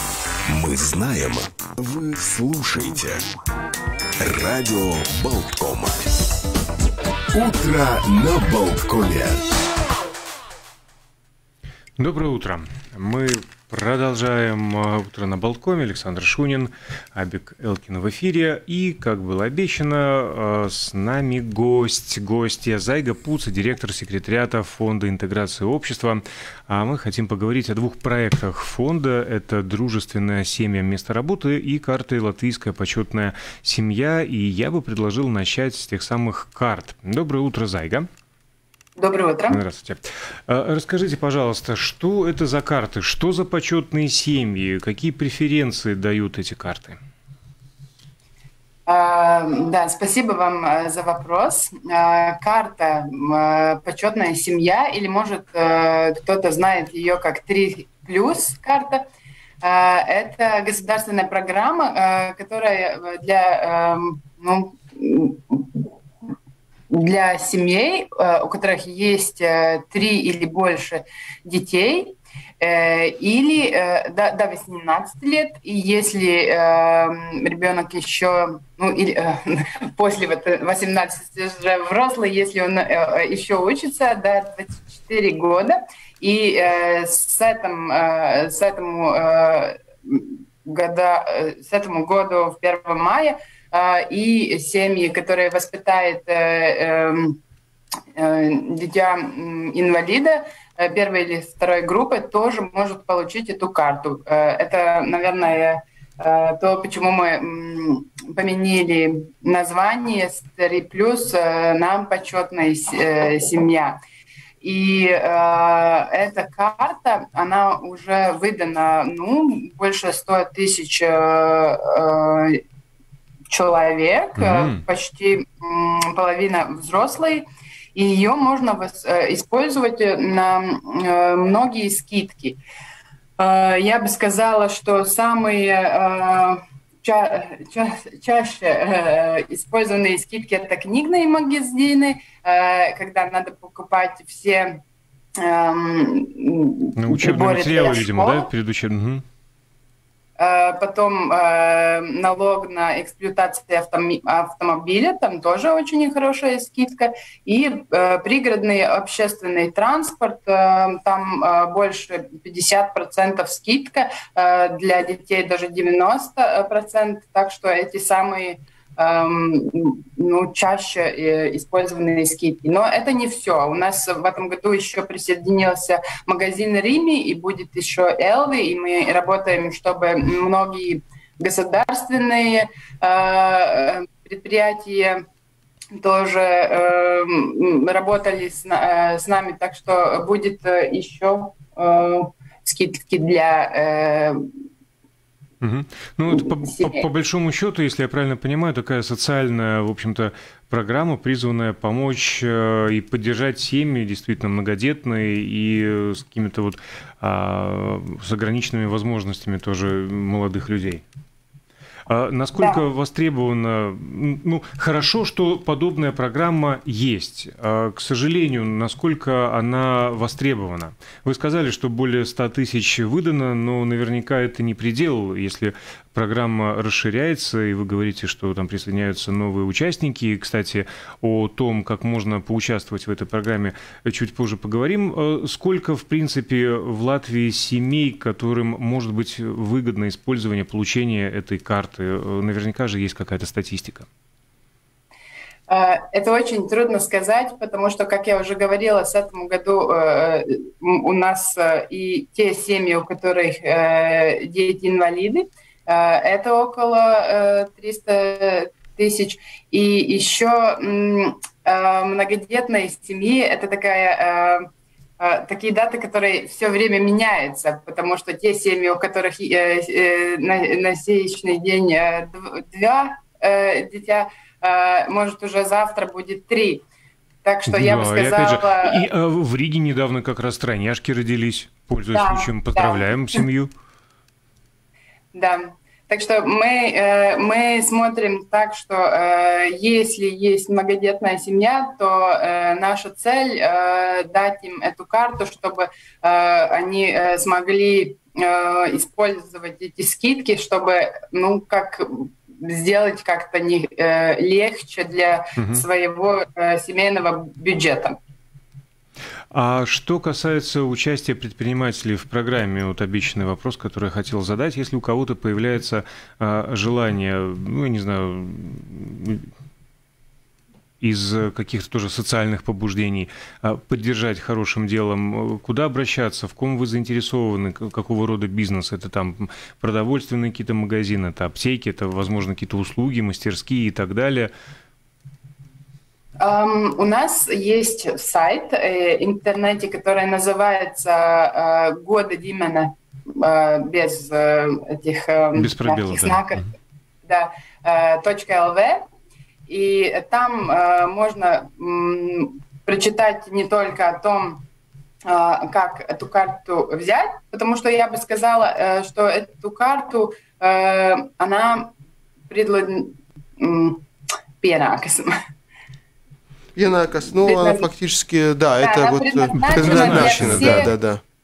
Мы знаем, вы слушаете. Радио Болткома. Утро на Болткоме. Доброе утро. Мы Продолжаем а, утро на Болткоме. Александр Шунин, Абик Элкин в эфире. И, как было обещано, а, с нами гость, гостья Зайга Пуца, директор секретариата Фонда интеграции общества. А мы хотим поговорить о двух проектах фонда. Это «Дружественная семья. Место работы» и карты «Латвийская почетная семья». И я бы предложил начать с тех самых карт. Доброе утро, Зайга. Доброе утро. Здравствуйте. А, расскажите, пожалуйста, что это за карты, что за почетные семьи, какие преференции дают эти карты? А, да, спасибо вам э, за вопрос. А, карта э, «Почетная семья» или, может, э, кто-то знает ее как «3 плюс» карта – это государственная программа, которая для ну, для семей, э, у которых есть э, три или больше детей, э, или до, до 18 лет, и если ребенок еще, ну, или после 18 уже взрослый, если он еще учится до 24 года, и с, этим, с этому года, с этому году в 1 мая и семьи, которые воспитают э, эм, э, дитя инвалида э, первой или второй группы, тоже может получить эту карту. Это, наверное, то, почему мы поменяли название «Стари плюс» на «Почетная семья». И э, эта карта, она уже выдана, ну, больше 100 тысяч э, человек, mm-hmm. почти половина взрослый, и ее можно э, использовать на э, многие скидки. Я бы сказала, что самые ча ча чаще использованные скидки это книжные магазины, когда надо покупать все эм, ну, учебные материалы, видимо, да, перед учебным. Э, потом э, налог на эксплуатацию автомобиля, там тоже очень хорошая скидка. И э, пригородный общественный транспорт, там больше 50% скидка, для детей даже 90%. Так что эти самые ну, чаще э, использованные скидки. Но это не все. У нас в этом году еще присоединился магазин Рими и будет еще Элви, и мы работаем, чтобы многие государственные э, предприятия тоже э, работали с, э, с нами, так что будет еще э, скидки для э, Угу. Ну, это по, по, по большому счету, если я правильно понимаю, такая социальная, в общем-то, программа, призванная помочь э, и поддержать семьи действительно многодетные и с какими-то вот а, с ограниченными возможностями тоже молодых людей. А насколько да. востребована, ну, хорошо, что подобная программа есть. А, к сожалению, насколько она востребована? Вы сказали, что более 100 тысяч выдано, но наверняка это не предел, если программа расширяется, и вы говорите, что там присоединяются новые участники. И, кстати, о том, как можно поучаствовать в этой программе, чуть позже поговорим. Э, сколько, в принципе, в Латвии семей, которым может быть выгодно использование, получения этой карты? Э, наверняка же есть какая-то статистика. Э, это очень трудно сказать, потому что, как я уже говорила, с этому году у нас и те семьи, у которых дети инвалиды, это около 300 э, тысяч. И еще э, многодетной семьи – это такая такие даты, которые все время меняются, потому что те семьи, у которых на, на сегодняшний день два дитя, может уже завтра будет три. Так что да, я бы сказала... И, же, и а, в Риге недавно как раз тройняшки родились. Пользуясь да, случаем, поздравляем да. семью. Да. Так что мы, мы смотрим так, что если есть многодетная семья, то наша цель дать им эту карту, чтобы они смогли использовать эти скидки, чтобы, ну, как сделать как-то не, э, легче для угу. своего э, семейного бюджета. А что касается участия предпринимателей в программе, вот обещанный вопрос, который я хотел задать, если у кого-то появляется э, желание, ну, я не знаю, из каких-то тоже социальных побуждений а, поддержать хорошим делом, куда обращаться, в ком вы заинтересованы, какого рода бизнес, это там продовольственные какие-то магазины, это аптеки, это, возможно, какие-то услуги, мастерские и так далее. Um, у нас есть сайт э, интернете, который называется э, «Года Димена» э, без э, этих э, без пробелов, знаков. Да. Да, э, .lv. И там э, можно э, прочитать не только о том, э, как эту карту взять, потому что я бы сказала, э, что эту карту, э, она предлаг... Pienākas. Pienākas, ну, Предназ... фактически, да, да это вот э, предназначено, да, да, да.